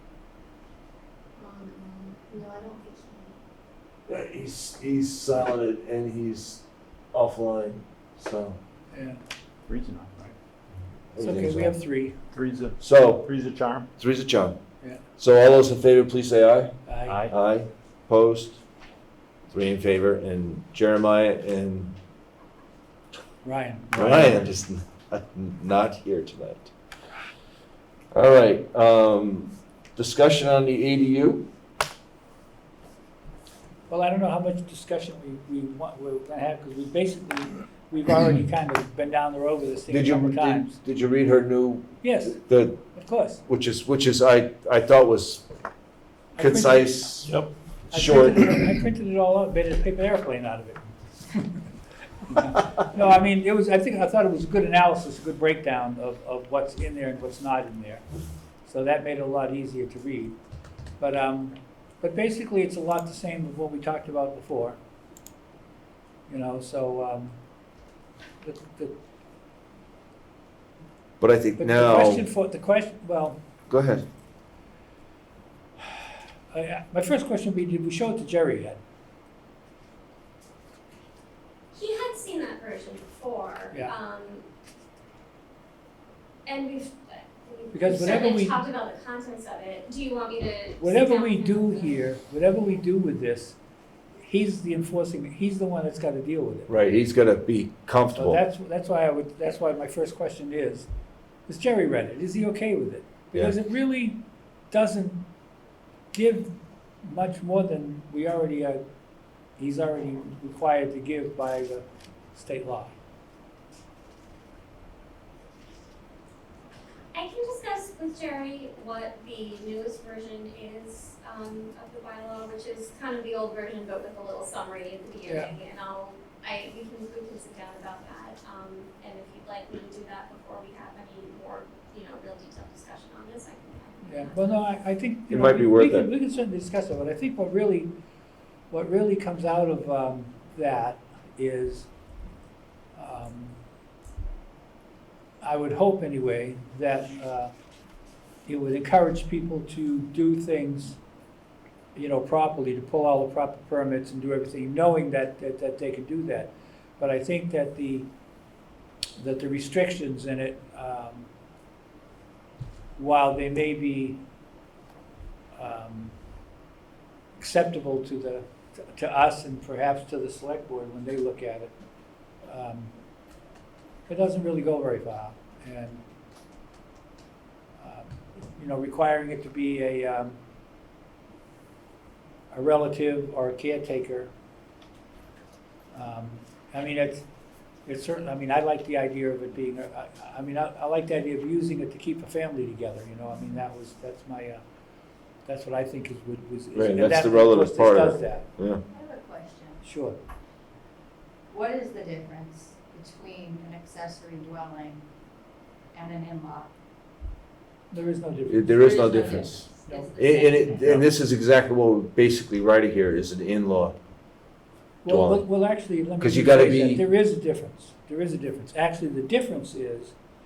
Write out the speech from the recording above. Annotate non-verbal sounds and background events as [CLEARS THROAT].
Um, no, I don't think he, Yeah, he's he's silent and he's offline, so Yeah, Three's enough, right? it's okay, everything's we on. have three. Three's a, So three's a charm. three's a charm. Yeah. So all those in favor, please say aye. I Aye. Aye. Opposed. Three in favor, and Jeremiah and Ryan, Ryan is [LAUGHS] n- not here tonight. All right. Um, discussion on the ADU. well, I don't know how much discussion we, we want, we're gonna have, because we basically, [CLEARS THROAT] we've already kind of been down the road with this thing a Did you couple of times. did, did you read her new Yes, the of course. which is which is I I thought was I printed- concise, Yep. I short. printed it- I printed it all out, made a paper airplane out of it. No, I mean, it was, I think, I thought it was a good analysis, a good breakdown of, of what's in there and what's not in there. So that made it a lot easier to read. But, um, but basically, it's a lot the same of what we talked about before. You know, so, um, the, the, But I think but the now question for, the question, well, go ahead. I- I, my first question would be, did we show it to Jerry yet? he had seen that version before, Yeah. um. And we've, uh, we've Because whatever certainly we- talked about the contents of it, do you want me to? sit Whatever down we and- do here, whatever we do with this, he's the enforcing, he's the one that's gotta deal with it. Right, he's gonna be So comfortable. that's, that's why I would, that's why my first question is, is Jerry read it? Is he okay with it? Because it really doesn't give much more than we already, uh, he's already required to give by the state law. I can discuss with Jerry what the newest version is, um, of the bylaw, which is kind of the old version, but with a little summary at the beginning, and I'll, I, we can, we can sit down about that, um, and if you'd like me to do that before we have any more, you know, real detailed discussion on this, I can. Yeah, well, no, I, I think, you It know, might be we, worth we can, it. we can certainly discuss it, but I think what really, what really comes out of, um, that is, um, I would hope anyway, that, uh, it would encourage people to do things, you know, properly, to pull all the proper permits and do everything, knowing that, that, that they can do that. But I think that the, that the restrictions in it, um, while they may be um, acceptable to the, to us and perhaps to the select board when they look at it, um, it doesn't really go very far. And, um, you know, requiring it to be a, um, a relative or a caretaker. um, I mean, it's, it's certain, I mean, I like the idea of it being, I, I mean, I, I like the idea of using it to keep a family together, you know, I mean, that was, that's my, uh, that's what I think is, would, was. is- Right, and that's that- the of relative course, this part of does it. that, Yeah. I have a question. Sure. What is the difference between an accessory dwelling and an in-law? There is no difference. There is no difference. It's the And, and same it, thing. and this is exactly what we're basically writing here, is an in-law. Well, well, dwelling. well, actually, let me. 'Cause you gotta rephrase that. be- There is a difference, there is a difference. Actually, the difference is